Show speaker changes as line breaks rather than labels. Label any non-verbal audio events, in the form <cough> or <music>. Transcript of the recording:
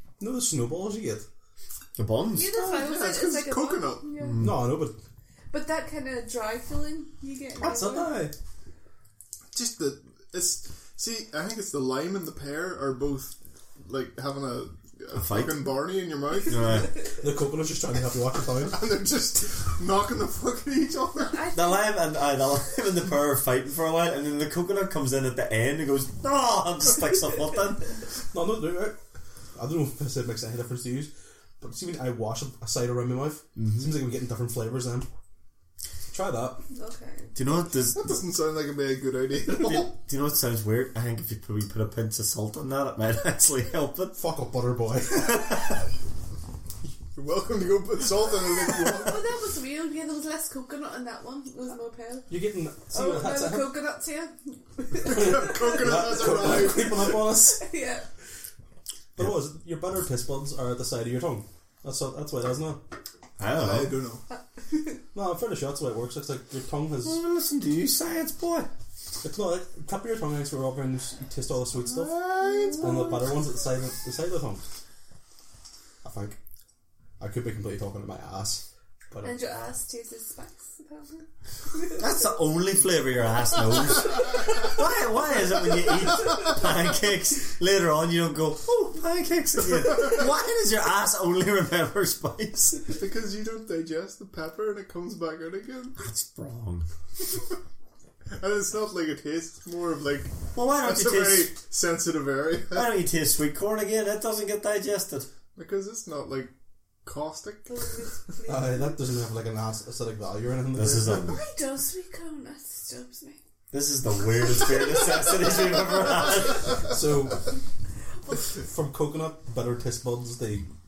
You know the snowballs you get?
The buns.
Yeah, that's why I was
yeah, it's
like, it's,
'cause
like
it's
a bun.
coconut.
Yeah.
Hmm.
No, I know, but
But that kind of dry feeling you get.
what's
like,
up now?
Just the it's see, I think it's the lime and the pear are both like having a, a,
A fight.
fucking Barney in your mouth,
Yeah.
The coconut's just trying to help you watch it down.
and they're just knocking the fuck at each other.
I
The lime and <laughs> uh, the lime and the pear are fighting for a while, and then the coconut comes in at the end and goes, "No," <laughs> and just sticks a foot in.
No, no, no, no. I don't know if this makes any difference to you, but see when I wash a- a cider around my mouth, seems like I'm getting different flavours then. Try that.
okay.
Do you know what does?
That doesn't sound like it'd be a good idea at
Do you,
all.
do you know what sounds weird? I think if you put, we put a pinch of salt on that, it might <laughs> actually help it.
Fuck up, butter boy. <laughs>
You're welcome to go put salt in it <laughs> if you want.
Oh, that was weird. Yeah, there was less coconut in that one. It was more pale.
You're getting. See
Oh,
what that's
no,
<laughs> that,
coconut here. <laughs>
Coconut has
coconut
arrived.
creeping up on us.
yeah.
But what is it? Your butter piss buds are at the side of your tongue. That's what, that's why, doesn't it?
I don't
I
know.
don't know.
No, I'm fairly sure that's the way it works. It's like your tongue has.
Well, listen to you, science boy.
It's not like top of your tongue has for rubber and you s- you taste all the sweet stuff.
Science
And the butter ones at the side of the side of the tongue. I think. I could be completely talking to my ass. But
And your ass tastes spice, apparently.
That's the only flavour your ass knows. <laughs> why? Why is it when you eat pancakes later on you don't go, "Oh, pancakes again"? Why does your ass only <laughs> remember spice?
Because you don't digest the pepper and it comes back out again.
That's wrong.
And it's not like a taste, it's more of like
Well, why don't
that's a
you
very
taste?
sensitive area.
Why don't you taste sweet corn again? It doesn't get digested.
Because it's not like caustic.
Uh, that doesn't have like an ass aesthetic value or anything.
This is <laughs> a
Why does sweet corn? That disturbs me.
this is the weirdest beer necessities we've ever had.
<laughs> so from coconut butter taste buds, the